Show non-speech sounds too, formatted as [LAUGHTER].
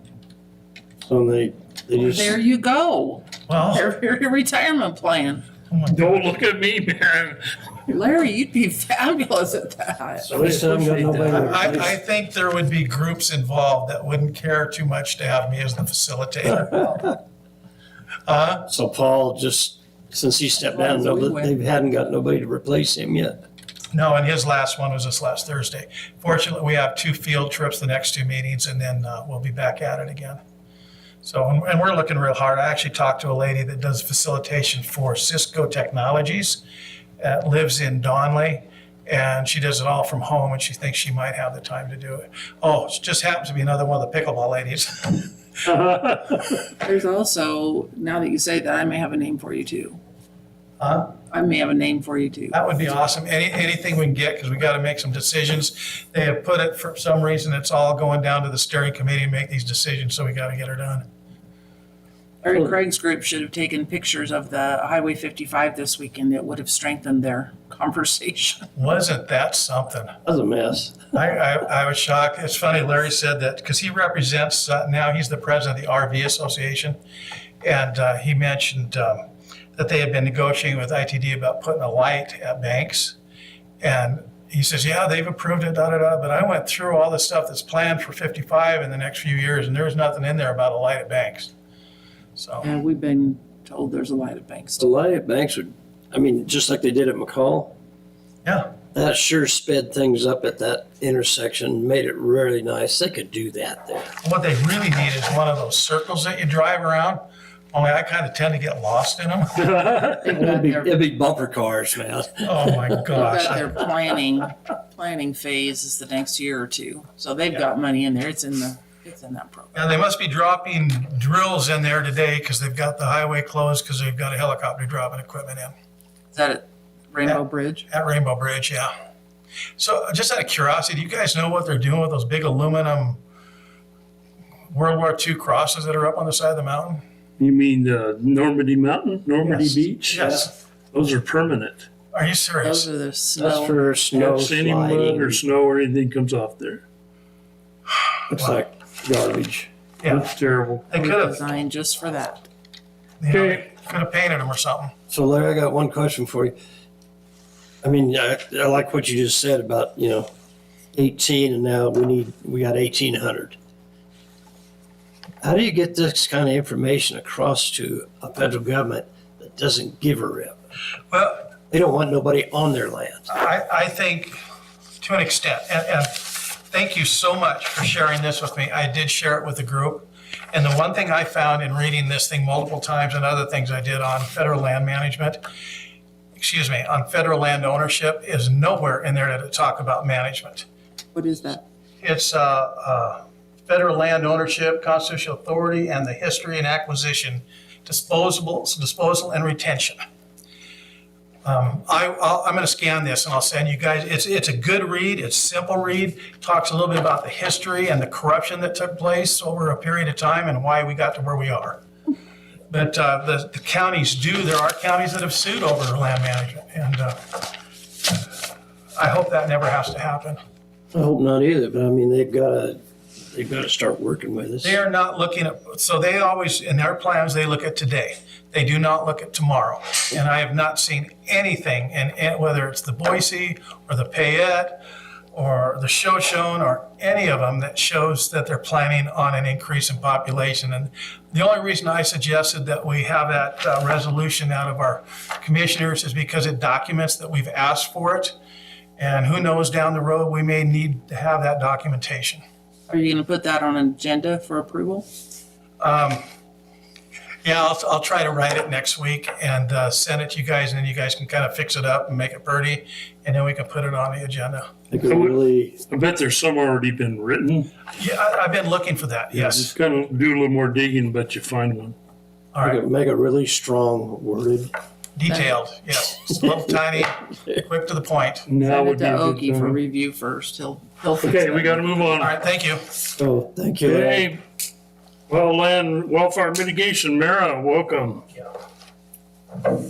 So they, they There just, you go. Well, There's [LAUGHS] your retirement plan. Don't look at me, man. Larry, you'd be fabulous at that. so they still haven't got nobody to I, I replace. think there would be groups involved that wouldn't care too much to have me as the facilitator. So Paul just, since he stepped down, no- they hadn't got nobody to replace him yet. No, and his last one was this last Thursday. Fortunately, we have two field trips the next two meetings and then uh, we'll be back at it again. So, and and we're looking real hard. I actually talked to a lady that does facilitation for Cisco Technologies, uh, lives in Donley, and she does it all from home and she thinks she might have the time to do it. Oh, it just happens to be another one of the pickleball ladies. [LAUGHS] There's also, now that you say that, I may have a name for you too. Huh? I may have a name for you too. That would be awesome. Any, anything we can get, because we got to make some decisions. They have put it, for some reason, it's all going down to the steering committee to make these decisions, so we got to get her done. Larry Craig's group should have taken pictures of the Highway 55 this weekend. It would have strengthened their [LAUGHS] conversation. Wasn't that something? That's a mess. I, I, I was shocked. It's funny, Larry said that, because he represents, uh, now he's the president of the RV Association. And uh, he mentioned um, that they had been negotiating with ITD about putting a light at banks. And he says, yeah, they've approved it, da, da, da. But I went through all the stuff that's planned for 55 in the next few years, and there was nothing in there about a light at banks. So, And we've been told there's a lot of banks. The light at banks would, I mean, just like they did at McCall, yeah, that sure sped things up at that intersection, made it really nice. They could do that there. what they really need is one of those circles that you drive around, only I kind of tend to get lost in them. They've It'd got be, their- it'd be bumper cars, man. Oh, my gosh. But their planning, planning phase is the next year or two. So they've got money in there. It's in the, it's in that program. And they must be dropping drills in there today because they've got the highway closed because they've got a helicopter dropping equipment in Is that at Rainbow Bridge? at Rainbow Bridge, yeah. So uh, just out of curiosity, do you guys know what they're doing with those big aluminum World War II crosses that are up on the side of the mountain? You mean uh, Normandy Mountain, Normandy Yes. Beach? Yes. Those are permanent. Are you Those serious? are the That's snow. for snow If any mud sliding. or snow or anything comes off there, Looks like garbage. Yeah, that's terrible. they could were have, designed just for that. you know, could have painted them or something. So Larry, I got one question for you. I mean, I, I like what you just said about, you know, eighteen and now we need, we got eighteen hundred. How do you get this kind of information across to a federal government that doesn't give a rip? Well, They don't want nobody on their land. I, I think to an extent, and, and thank you so much for sharing this with me. I did share it with the group. And the one thing I found in reading this thing multiple times and other things I did on federal land management, excuse me, on federal land ownership is nowhere in there to talk about management. What is that? It's, uh, uh, federal land ownership, constitutional authority, and the history and acquisition, disposable, disposal and retention. Um, I, I'll, I'm gonna scan this and I'll send you guys, it's, it's a good read, it's simple read, talks a little bit about the history and the corruption that took place over a period of time and why we got to where we are. But, uh, the, the counties do, there are counties that have sued over land management, and, uh, I hope that never has to happen. I hope not either, but I mean, they've gotta, they've gotta start working with us. They are not looking at, so they always, in their plans, they look at today. They do not look at tomorrow. And I have not seen anything, in in- whether it's the Boise or the Payette or the Shoshone or any of them that shows that they're planning on an increase in population. And the only reason I suggested that we have that uh, resolution out of our commissioners is because it documents that we've asked for it. And who knows, down the road, we may need to have that documentation. Are you gonna put that on an agenda for approval? Yeah, I'll, I'll try to write it next week and uh, send it to you guys, and then you guys can kind of fix it up and make it pretty, and then we can put it on the agenda. They could really, I bet there's some already been written. Yeah, I, I've been looking for that, yes. Just kind of do a little more digging, but you find one. All they right, could make a really strong worded. detailed, yes. It's a little tiny, quick to the point. Now Send it would to be a good Oki for time. review first. He'll, he'll. fix Okay, it. we gotta move on. All right, thank you. So, thank you. Larry. Hey, well, land welfare mitigation, Mara, welcome.